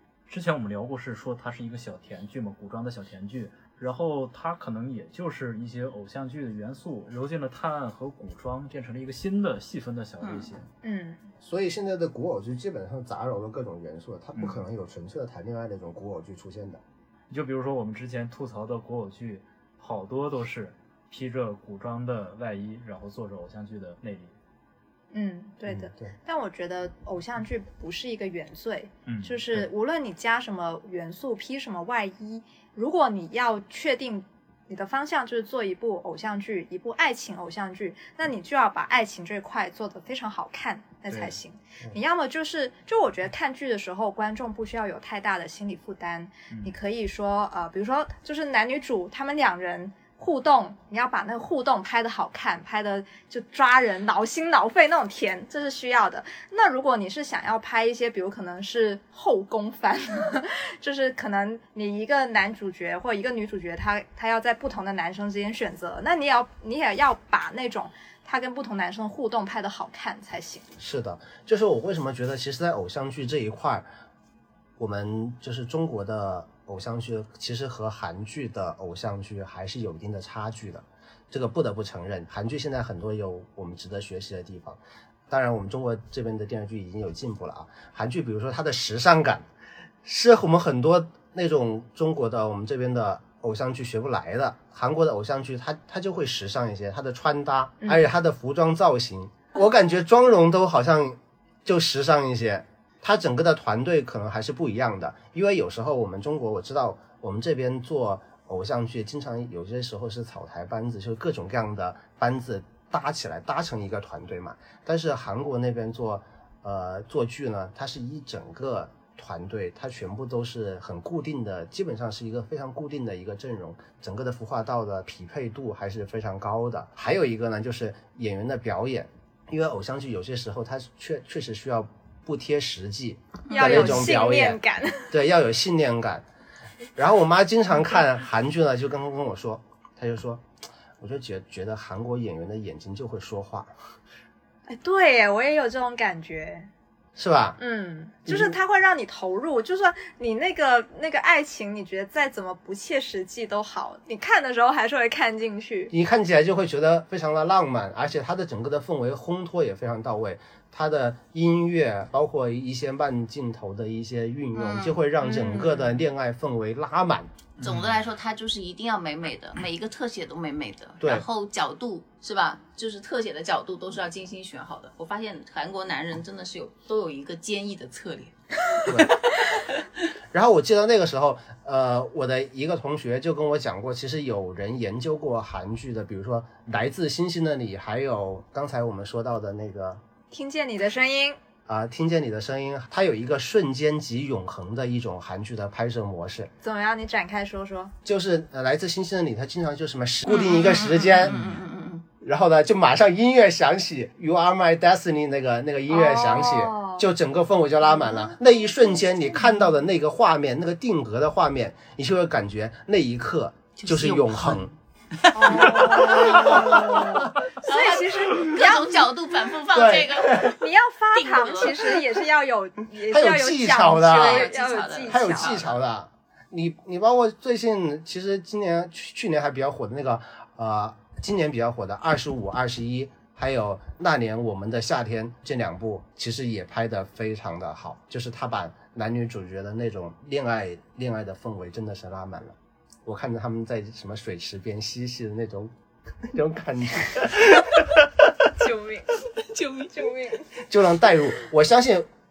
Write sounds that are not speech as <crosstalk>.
之前我们聊过，是说它是一个小甜剧嘛，古装的小甜剧。然后它可能也就是一些偶像剧的元素揉进了探案和古装，变成了一个新的细分的小类型。嗯，所以现在的古偶剧基本上杂糅了各种元素，它不可能有纯粹的谈恋爱那种古偶剧出现的。你就比如说我们之前吐槽的古偶剧，好多都是披着古装的外衣，然后做着偶像剧的内里。嗯，对的。嗯对，但我觉得偶像剧不是一个哎原罪，嗯，就是无论你加什么元素、披什么外衣，如果你要确定你的方向就是做一部偶像剧，一部爱情偶像剧，那嗯你就要把爱情这一块做得非常好看，那才行嗯。你要么就是，就我觉得看剧的时候，观众不需要有太大的心理负担，嗯你可以说呃，比如说就是男女主他们两人。互动，你要把那个互动拍的好看，拍的就抓人、挠心挠肺那种甜，这是需要的。那如果你是想要拍一些，比如可能是后宫番， <laughs> 就是可能你一个男主角或一个女主角他，他要在不同的男生之间选择，那你也要你也要把那种他跟不同男生互动拍的好看才行。是的，就是我为什么觉得，其实，在偶像剧这一块儿，我们就是中国的偶像剧，其实和韩剧的偶像剧还是有一定的差距的，这个不得不承认。韩剧现在很多有我们值得学习的地方，当然我们中国这边的电视剧已经有进步了啊。韩剧，比如说它的时尚感，是我们很多那种中国的我们这边的。偶像剧学不来的，韩国的偶像剧它它就会时尚一些，它的穿搭，嗯而且它的服装造型，我感觉妆容都好像就时尚一些，它整个的团队可能还是不一样的。因为有时候我们中国，我知道我们这边做偶像剧，经常有些时候是草台班子，就是各种各样的班子搭起来，搭成一个团队嘛。但是韩国那边做呃做剧呢，它是一整个团队，它全部都是很固定的，基本上是一个非常固定的一个阵容，整个的服化道的匹配度还是非常高的。还有一个呢，就是演员的表演，因为偶像剧有些时候它确确实需要不贴实际，要那有种信表演念感， <laughs> 对，要有信念感。然后我妈经常看韩剧呢，就刚刚跟我说，她就说，我就觉觉得韩国演员的眼睛就会说话，哎，对耶，我也有这种感觉。是吧？嗯，就是它会让你投入，就算你那个那个爱情，你觉得再怎么不切实际都好，你看的时候还是会看进去。你看起来就会觉得非常的浪漫，而且它的整个的氛围烘托也非常到位，它的音乐包括一些慢镜头的一些运用，嗯就会让整个的恋爱氛围拉满。总的来说，它就是一定要美美的，每一个特写都美美的，对然后角度是吧？就是特写的角度都是要精心选好的。我发现韩国男人真的是有都有一个坚毅的策略，然后我记得那个时候，呃，我的一个同学就跟我讲过，其实有人研究过韩剧的，比如说《来自星星的你》，还有刚才我们说到的那个听见你的声音，啊、听见你的声音》，它有一个瞬间即永恒的一种韩剧的拍摄模式。怎么样？你展开说说。就是呃来自星星的你，它经常就什么时固定一个时间，嗯嗯嗯嗯然后呢，就马上音乐响起，《You Are My Destiny》那个那个音乐响起哦就整个氛围就拉满了。那一瞬间，你看到的那个画面，那个定格的画面，你就会感觉那一刻就是永恒。所以其实嗯，各种角度反复放这对个，你要发定糖，格其实也是要有，也它是有要技讲巧究，的要有对有技巧的技巧，它有技巧的。你你包括最近，其实今年去去年还比较火的那个呃今年比较火的《二十五》《二十一》，还有《那年我们的夏天》这两部，其实也拍得非常的好，就是他把男女主角的那种恋爱恋爱的氛围真的是拉满了。我看着他们在什么水池边嬉戏的那种 <laughs> 那种感觉，救命！救命！救命！就能代入。我相信呃